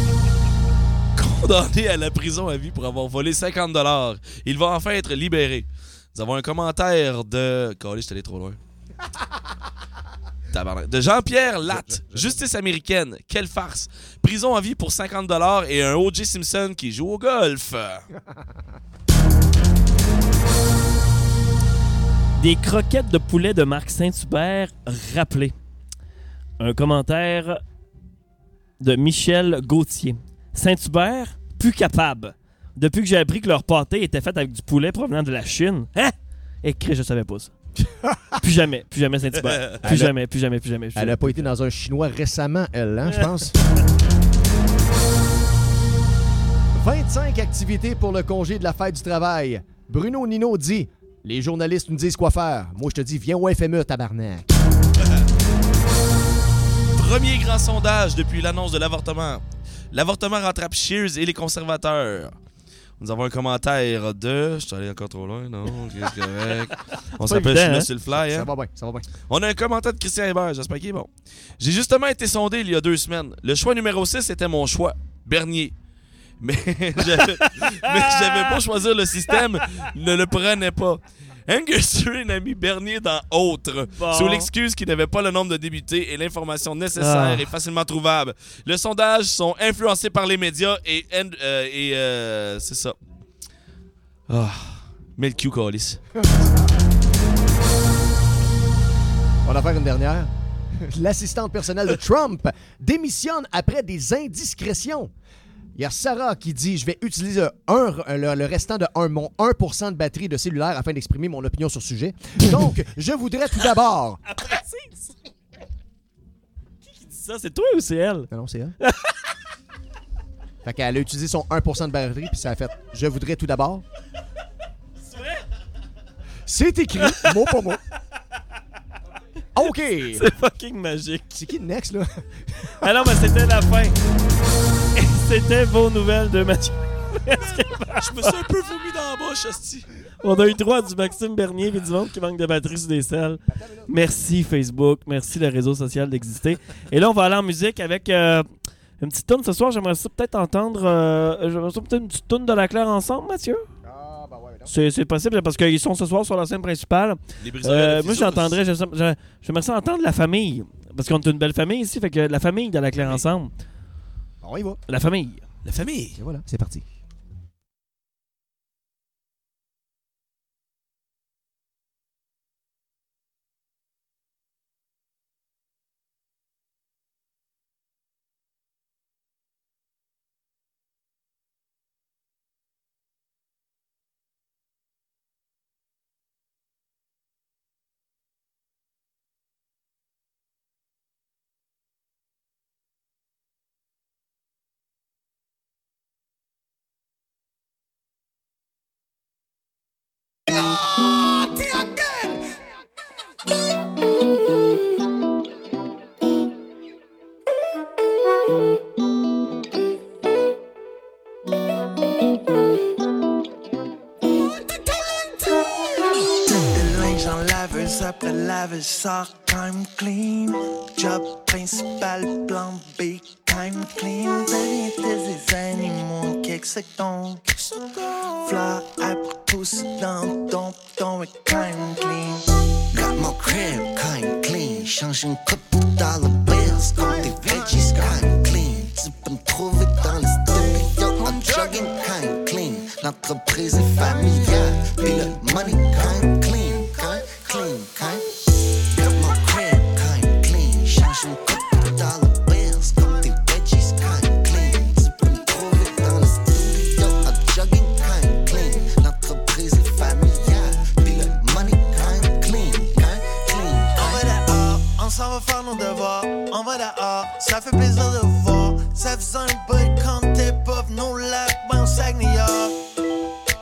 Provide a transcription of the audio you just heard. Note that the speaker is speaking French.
condamné à la prison à vie pour avoir volé 50 dollars. Il va enfin être libéré. Nous avons un commentaire de. Calé, je suis allé trop loin. Tabarnak. De Jean-Pierre Latte. Justice américaine. Quelle farce. Prison à vie pour 50 dollars et un O.J. Simpson qui joue au golf. Des croquettes de poulet de marque Saint-Hubert rappelées. Un commentaire de Michel Gauthier. Saint-Hubert, plus capable. Depuis que j'ai appris que leur pâté était fait avec du poulet provenant de la Chine. Hein? Écrit, je savais pas ça. plus jamais, plus jamais Saint-Hubert. Plus Elle a- jamais, plus jamais, plus jamais. plus Elle jamais. n'a pas été dans un chinois récemment, elle, hein, je pense. 25 activités pour le congé de la fête du travail. Bruno Nino dit Les journalistes nous disent quoi faire. Moi, je te dis Viens au FME, tabarnak. Premier grand sondage depuis l'annonce de l'avortement. L'avortement rattrape Shears et les conservateurs. Nous avons un commentaire de. Je suis allé encore trop loin, non? Qu'est-ce que correct. On C'est pas s'appelle évident, hein? je suis là sur le fly. Ça hein? va bien, ça va bien. On a un commentaire de Christian Hébert, j'espère qu'il est bon. J'ai justement été sondé il y a deux semaines. Le choix numéro 6 était mon choix, Bernier. Mais j'avais mais j'avais pas choisir le système, ne le prenait pas. Angus Green a mis Bernier dans Autre, Bon. sous l'excuse qu'il n'avait pas le nombre de débutés et l'information nécessaire Ah. est facilement trouvable. Le sondage sont influencés par les médias et. and- euh, et euh, C'est ça. Ah, mets le cul, Callis. On va faire une dernière. L'assistante personnelle de Trump démissionne après des indiscrétions. Il y a Sarah qui dit Je vais utiliser un- le, le restant de un, mon 1 de batterie de cellulaire afin d'exprimer mon opinion sur le sujet. Donc, je voudrais tout d'abord. Qui dit ça, c'est toi ou c'est elle Non, non, c'est elle. Fait qu'elle a utilisé son 1 de batterie, puis ça a fait Je voudrais tout d'abord. C'est écrit, mot pour mot. OK. C'est fucking magique. C'est qui le next, là? Ah non, mais c'était la fin. Et C'était vos nouvelles de Mathieu. Je me suis un peu vomi dans la bouche, hostie. On a eu droit à du Maxime Bernier et du monde qui manque de batterie sur des selles. Merci Facebook, merci le réseau social d'exister. Et là, on va aller en musique avec euh, une petite tune ce soir. J'aimerais ça peut-être entendre. euh, j'aimerais ça peut-être une petite tune de la Claire ensemble, Mathieu. C'est c'est possible parce qu'ils sont ce soir sur la scène principale. Euh, Les briseurs et les moi, fissures. j'entendrais, j'aime ça- j'aime- j'aimerais ça entendre la famille. Parce qu'on est une belle famille ici, fait que la famille de la Claire ensemble. On y va. La famille. La famille. Et voilà, c'est parti. Le linge en laveuse après laveuse sort time clean. Job principal, plan B, time clean. Deviens des animaux, qu'est-ce que donc? Fleur, arbre, pousse dans ton ton et time clean. Got my crib kind clean. Change une couple dollar bills contre des veggies kind clean. Tu peux me trouver dans les studios en jogging kind clean. L'entreprise est familiale, puis le money kind clean, kind clean, kind. Got my crib kind clean. Change une couple dollar bills contre des veggies kind clean. Tu peux me trouver dans les studios en jogging kind clean. L'entreprise est familiale, puis le money kind clean, kind clean. On va dehors, on s'en va faire nos devoirs. On va dehors, ça fait plaisir de voir. Ça faisait un bout quand t'es pas venu au lac, ben au Saguenay.